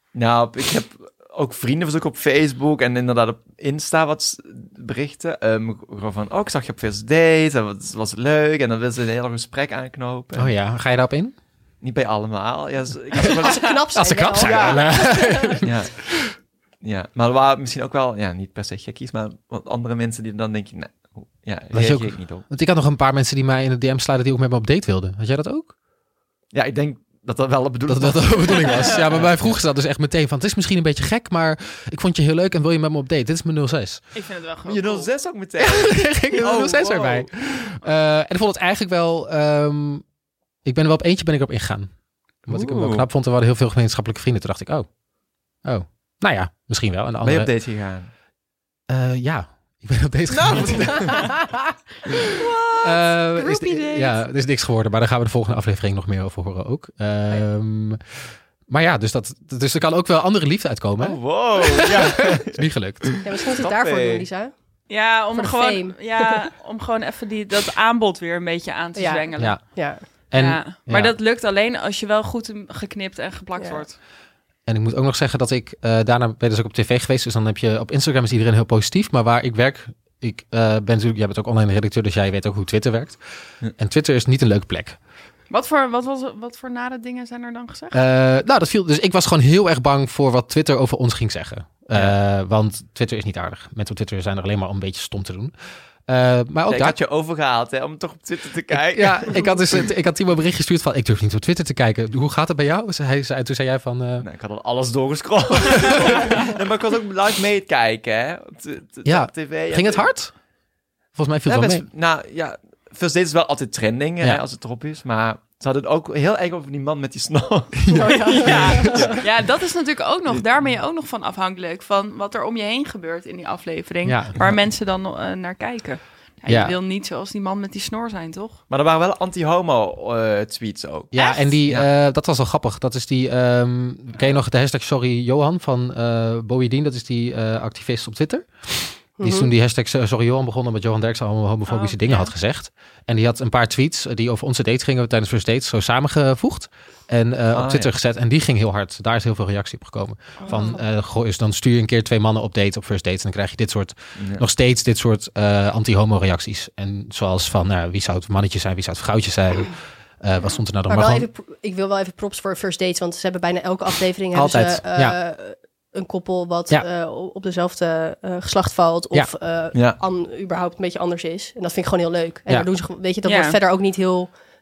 Nou, ik heb ook vriendenverzoek op Facebook en inderdaad op Insta wat s- berichten. Ehm, gewoon van, oh, ik zag je op first date en wat was leuk. En dan wilden ze een heel gesprek aanknopen. Oh ja, ga je daarop in? Niet bij allemaal. Ja, ze- ik had ook wel- Knap zijn. Als ze knap wel. zijn. Ja. dan, eh. ja. ja, maar er waren misschien ook wel, ja, niet per se gekkies, maar wat andere mensen die dan denk je, nee, hoe- ja, reageer ook- ik niet op. Want ik had nog een paar mensen die mij in de DM sluiten die ook met me op date wilden. Had jij dat ook? Ja, ik denk dat dat wel de bedoeling Dat dat de bedoeling was. Ja, maar wij vroegen ze dat dus echt meteen van... het is misschien een beetje gek, maar ik vond je heel leuk en wil je met me op date? Dit is mijn 06. Ik vind het wel gewoon Je cool. 06 ook meteen. ging er Oh, 06 wow. erbij. Eh, en ik vond het eigenlijk wel... ehm, ik ben er wel op eentje ben ik erop ingegaan. Omdat ik hem wel Oeh. knap vond. Er waren heel veel gemeenschappelijke vrienden. Toen dacht ik, oh. Oh. Nou ja, misschien wel. En de Ben je andere, op date gegaan? Eh, ja. Ik ben op date gegaan. Nou. Eh, is, Groupie date. ja, er is niks geworden. Maar daar gaan we de volgende aflevering nog meer over horen ook. Ehm, Maar ja, dus, dat, dus er kan ook wel andere liefde uitkomen. hè? Oh, wow. Ja. Is niet gelukt. Ja, misschien is het Knap, daarvoor hé. doen, Lisa. Ja, Voor om de gewoon, ja, om gewoon even die, dat aanbod weer een beetje aan te Ja. zwengelen. Ja. Ja. En, Ja. Maar ja. dat lukt alleen als je wel goed geknipt en geplakt Ja. wordt. En ik moet ook nog zeggen dat ik eh, daarna ben dus ook op tv geweest. Dus dan heb je op Instagram is iedereen heel positief. Maar waar ik werk, ik eh, ben natuurlijk, jij bent ook online redacteur, dus jij weet ook hoe Twitter werkt. En Twitter is niet een leuke plek. Wat voor, wat, was, wat voor nare dingen zijn er dan gezegd? Eh, nou, dat viel. Dus ik was gewoon heel erg bang voor wat Twitter over ons ging zeggen. Eh, Want Twitter is niet aardig. Mensen op Twitter zijn er alleen maar om een beetje stom te doen. Eh, maar ook ik daar had je overgehaald hè, om toch op Twitter te kijken. Ja, ik had, dus, ik had Timo een bericht gestuurd van... ik durf niet op Twitter te kijken. Hoe gaat het bij jou? Ze- Hij, zei- toen zei jij van... eh, Nou, ik had al alles doorgescrollt. nee, maar ik was ook live meekijken, hè? Op de- de- Ja. op tv. ging het hard? Volgens mij viel Ja, het wel best- mee. Nou ja, First Date is wel altijd trending hè, Ja. als het erop is. Maar ze hadden het ook heel erg over die man met die snor. Ja. ja, dat is natuurlijk ook nog. Daar ben je ook nog van afhankelijk van wat er om je heen gebeurt in die aflevering. Ja. Waar mensen dan eh, naar kijken. Ja, Ja. Je wil niet zoals die man met die snor zijn, toch? maar er waren wel anti-homo eh, tweets ook. Ja, Echt? en die, eh, dat was wel grappig. Dat is die, ehm ken je nog de hashtag Sorry Johan van eh Bowie Dean? Dat is die eh, activist op Twitter. Die is toen die hashtag eh, Sorry Johan begonnen met Johan Derksen allemaal homofobische Mhm. Oh, dingen ja. had gezegd. En die had een paar tweets eh, die over onze date gingen tijdens First Dates zo samengevoegd. En eh, op Ah, Twitter ja. gezet. En die ging heel hard. Daar is heel veel reactie op gekomen. Oh. Van, eh, goh, dus dan stuur je een keer twee mannen op date op First Dates. En dan krijg je dit soort, Ja. nog steeds dit soort eh, anti-homo reacties. En zoals van, nou, wie zou het mannetje zijn? Wie zou het vrouwtje zijn? Eh, wat stond er nou dan? Maar wel gewoon- even, pro- ik wil wel even props voor First Dates, want ze hebben bijna elke aflevering hebben Altijd, ze, eh, ja. een koppel wat Ja. eh, op dezelfde eh, geslacht valt of eh, Ja. an- überhaupt een beetje anders is. En dat vind ik gewoon heel leuk. En Ja. daar doen ze, gewoon- weet je, dat Ja. wordt verder ook niet heel